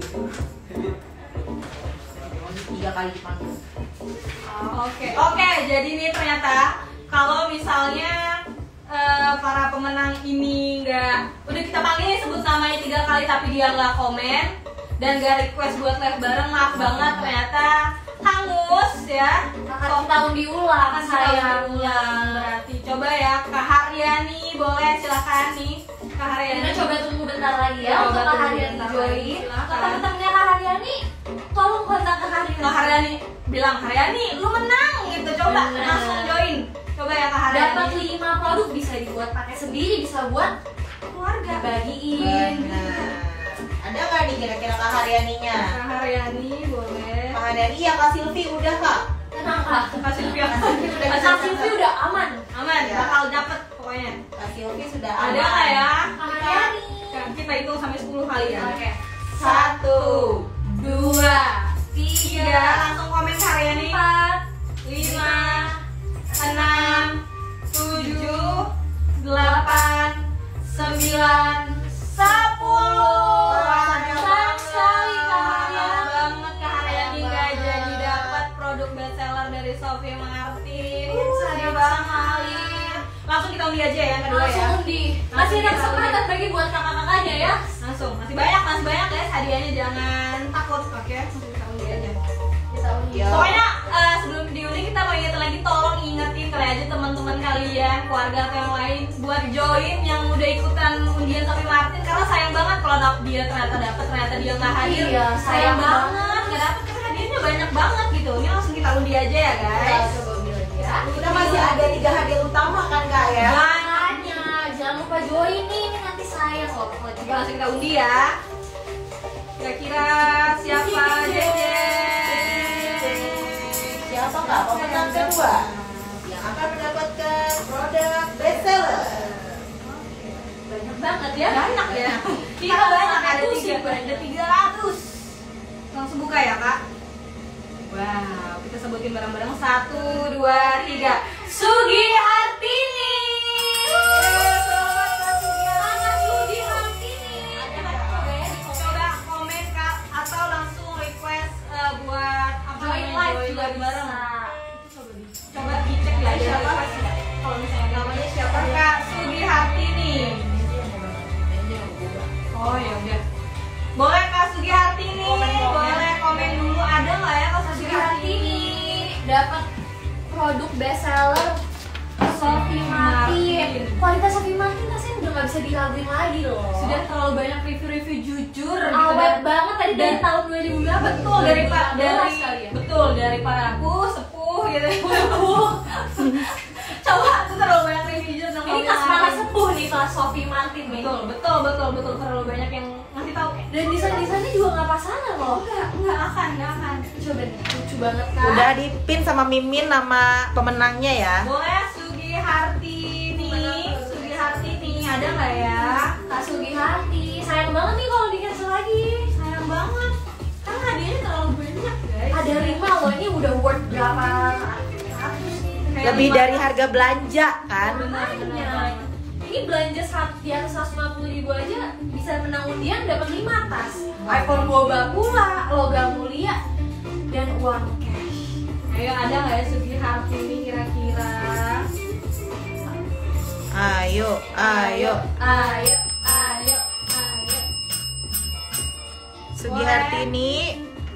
Tiga kali dipanggil. Oke, oke. Jadi ini ternyata kalau misalnya eh, para pemenang ini nggak udah kita panggil sebut namanya tiga kali tapi dia nggak komen dan nggak request buat live bareng maaf banget ternyata hangus ya. Akan kita undi ulang Akan saya sayang. ulang berarti coba ya Kak Haryani boleh silakan nih Kak Haryani. Kita coba tunggu bentar lagi ya Coba untuk Kak Haryani join. Untuk teman-temannya Kak Haryani, tolong kontak Kak Haryani. Kak Haryani bilang Haryani lu menang gitu coba Bener. langsung join coba ya Kak Haryani Dapat 5 produk bisa dibuat pakai sendiri, bisa buat keluarga dibagiin. Benar. Ada nggak nih kira-kira Kak Haryaninya? Kak Haryani boleh Kak Haryani ya Kak Silvi udah Kak. Tenang Kak. Kak Silvia Udah Kak Silvi udah aman. aman Ya. bakal dapet pokoknya Kak Silvi sudah ada aman. nggak ya Kak Haryani. kita kita hitung sampai 10 kali ya Oke. satu Dua, tiga langsung komen Kak Haryani empat, lima enam tujuh delapan sembilan sepuluh. Sayang sekali, banget jadi dapat produk bestseller dari Sophie Martin sedih banget. Langsung kita undi aja ya yang kedua langsung ya. undi. Masih ada kesempatan bagi buat kakak-kakaknya ya. langsung. Masih banyak masih banyak ya hadiahnya jangan. Takut oke undi aja. Yo. Pokoknya eh, sebelum diundi kita mau ingetin lagi tolong ingetin kali aja teman-teman kalian, keluarga atau yang lain buat join yang udah ikutan undian Sophie Martin karena sayang banget kalau dia ternyata dapat ternyata dia nggak hadir. Iya, sayang sayang banget nggak dapet karena hadiahnya banyak banget gitu. Ini langsung kita undi aja ya guys. undi lagi ya. Kita masih ada tiga hadiah utama kan Kak ya? Makanya jangan lupa join nih, ini nanti saya kok. Juga langsung kita undi ya. Kira-kira siapa Jeje? Ya. Banyak ya. Kita Kalau banyak pakai ada tiga, banyak. ada tiga ratus. Langsung buka ya kak. Wow, kita sebutin bareng-bareng satu, dua, tiga. Sugi Hartini. Coba komen kak atau langsung request eh, buat apa Join live juga bareng. Oh ya udah. Boleh Kak Sugi Hartini, Komen, komen. boleh komen dulu ada nggak ya Kak Sugi Sugi Hartini? Hartini dapat produk bestseller Sophie Martin. Martin. Kualitas Sophie Martin rasanya udah nggak bisa diraguin lagi loh. Sudah terlalu banyak review-review jujur gitu awet dan banget tadi dari tahun 2000 berapa? betul dari pak 2015 dari ya. betul dari paraku sepuh gitu sepuh coba itu terlalu banyak jujur tentang Ini kelas malah Martin. sepuh nih kelas Sophie Martin nih. betul betul betul betul terlalu banyak yang ngasih tahu Dan desain-desainnya juga nggak pasangan loh. enggak enggak akan enggak akan Coba nih, lucu banget kan? Udah dipin sama Mimin nama pemenangnya ya. boleh Sugi Hartini Sugi Hartini ada nggak ya Kak Sugi Harti, sayang banget nih kalau di cancel lagi. sayang banget kan hadiahnya terlalu banyak guys Ada lima loh, ini udah worth berapa Lebih dari harga belanja kan? benar Makanya. Ini belanja atas 150 ribu aja bisa menang undian dapat 5 tas iPhone boba pula, logam mulia dan uang cash ayo ada nggak ya Sugi Hartini kira-kira Ayo, ayo. ayo ayo ayo Sugi. Hartini